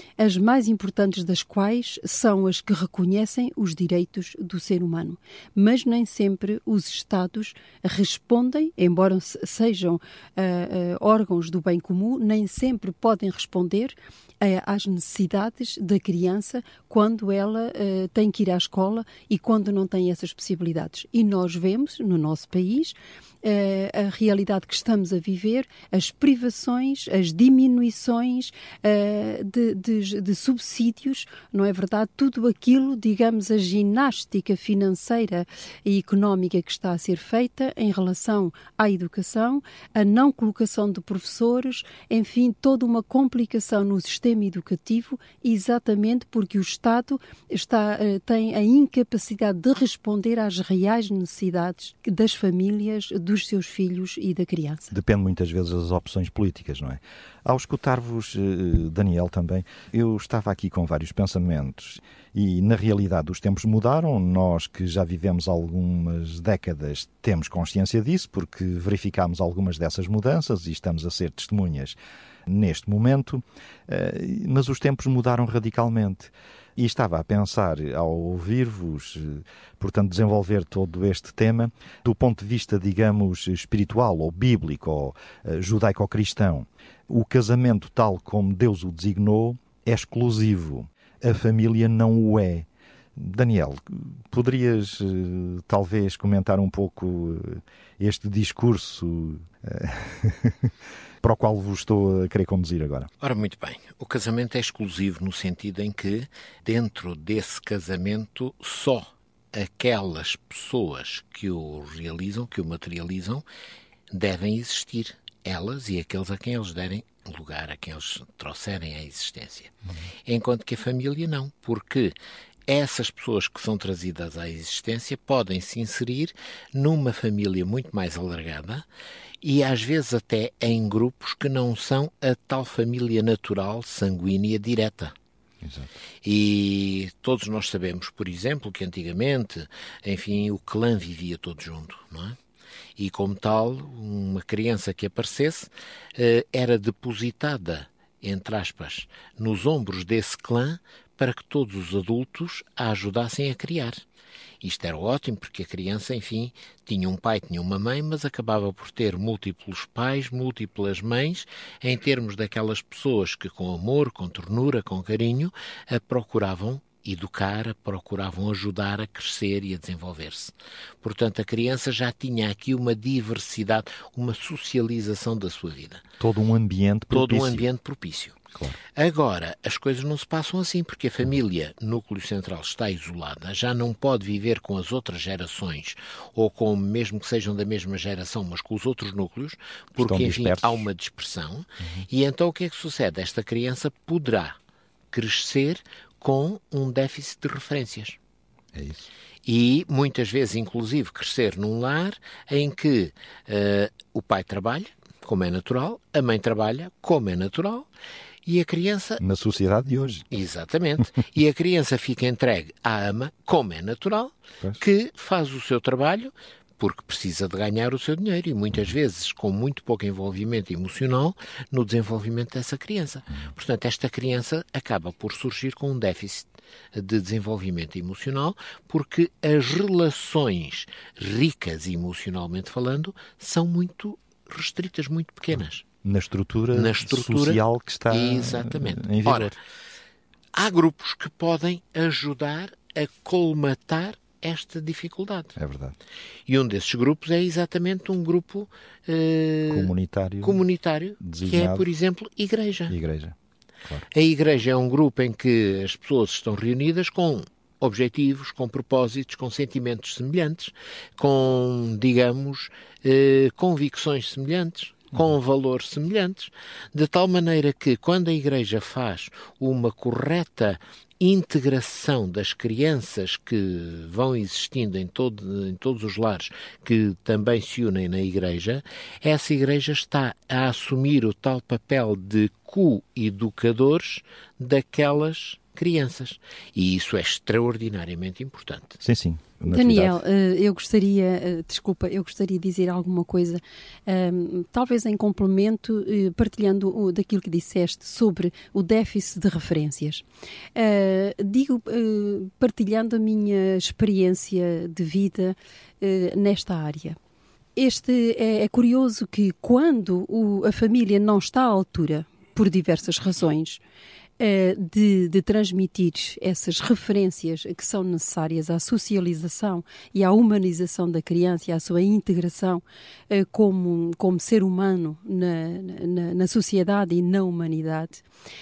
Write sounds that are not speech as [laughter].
as mais importantes das quais são as que reconhecem os direitos do ser humano. Mas nem sempre os Estados respondem, embora sejam uh, uh, órgãos do bem comum, nem sempre podem responder às necessidades da criança quando ela uh, tem que ir à escola e quando não tem essas possibilidades. E nós vemos no nosso país a realidade que estamos a viver, as privações, as diminuições uh, de, de, de, subsídios, não é verdade? Tudo aquilo, digamos, a ginástica financeira e económica que está a ser feita em relação à educação, a não colocação de professores, enfim, toda uma complicação no sistema educativo, exatamente porque o Estado está, uh, tem a incapacidade de responder às reais necessidades das famílias, dos seus filhos e da criança. Depende muitas vezes das opções políticas, não é? Ao escutar-vos, eh, Daniel, também, eu estava aqui com vários pensamentos e, na realidade, os tempos mudaram. Nós que já vivemos algumas décadas temos consciência disso, porque verificámos algumas dessas mudanças e estamos a ser testemunhas neste momento, eh, mas os tempos mudaram radicalmente. E estava a pensar, ao ouvir-vos, portanto, desenvolver todo este tema, do ponto de vista, digamos, espiritual ou bíblico ou uh, judaico-cristão. O casamento, tal como Deus o designou, é exclusivo. A família não o é. Daniel, poderias uh, talvez comentar um pouco uh, este discurso [laughs] para o qual vos estou a querer conduzir agora. Ora, muito bem. O casamento é exclusivo no sentido em que, dentro desse casamento, só aquelas pessoas que o realizam, que o materializam, devem existir. Elas e aqueles a quem eles derem lugar, a quem eles trouxerem à existência. Uhum. Enquanto que a família não, porque essas pessoas que são trazidas à existência podem se inserir numa família muito mais alargada e às vezes até em grupos que não são a tal família natural, sanguínea, direta. Exato. E todos nós sabemos, por exemplo, que antigamente, enfim, o clã vivia todo junto, não é? E como tal, uma criança que aparecesse eh, era depositada, entre aspas, nos ombros desse clã para que todos os adultos a ajudassem a criar. Isto era ótimo porque a criança, enfim, tinha um pai, tinha uma mãe, mas acabava por ter múltiplos pais, múltiplas mães, em termos daquelas pessoas que com amor, com ternura, com carinho, a procuravam educar, procuravam ajudar a crescer e a desenvolver-se. Portanto, a criança já tinha aqui uma diversidade, uma socialização da sua vida. Todo um ambiente propício. Todo um ambiente propício. Claro. Agora, as coisas não se passam assim, porque a família, núcleo central, está isolada, já não pode viver com as outras gerações, ou com, mesmo que sejam da mesma geração, mas com os outros núcleos, porque, enfim, há uma dispersão. Uhum. E então o que é que sucede? Esta criança poderá crescer com um déficit de referências. É isso. E muitas vezes, inclusive, crescer num lar em que uh, o pai trabalha, como é natural, a mãe trabalha, como é natural, e a criança. Na sociedade de hoje. Exatamente. [laughs] e a criança fica entregue à ama, como é natural, pois. que faz o seu trabalho porque precisa de ganhar o seu dinheiro e muitas vezes com muito pouco envolvimento emocional no desenvolvimento dessa criança. Portanto, esta criança acaba por surgir com um déficit de desenvolvimento emocional porque as relações ricas emocionalmente falando são muito restritas, muito pequenas. Na estrutura, Na estrutura social que está exatamente. em vigor. Ora, há grupos que podem ajudar a colmatar esta dificuldade. É verdade. E um desses grupos é exatamente um grupo eh, comunitário, comunitário que é, por exemplo, igreja. Igreja. Claro. A igreja é um grupo em que as pessoas estão reunidas com objetivos, com propósitos, com sentimentos semelhantes, com, digamos, eh, convicções semelhantes, com valores semelhantes, de tal maneira que quando a Igreja faz uma correta integração das crianças que vão existindo em, todo, em todos os lares que também se unem na Igreja, essa Igreja está a assumir o tal papel de co-educadores daquelas crianças. E isso é extraordinariamente importante. Sim, sim. Daniel, eh, eu gostaria, eh, desculpa, eu gostaria de dizer alguma coisa, ehm, talvez em complemento, eh, partilhando daquilo que disseste sobre o déficit de referências. Digo, partilhando a minha experiência de vida nesta área. Este é, é curioso que quando a família não está à altura, por diversas razões, de, de, transmitir essas referências que são necessárias à socialização e à humanização da criança e à sua integração eh, como, como ser humano na, na, na sociedade e na humanidade,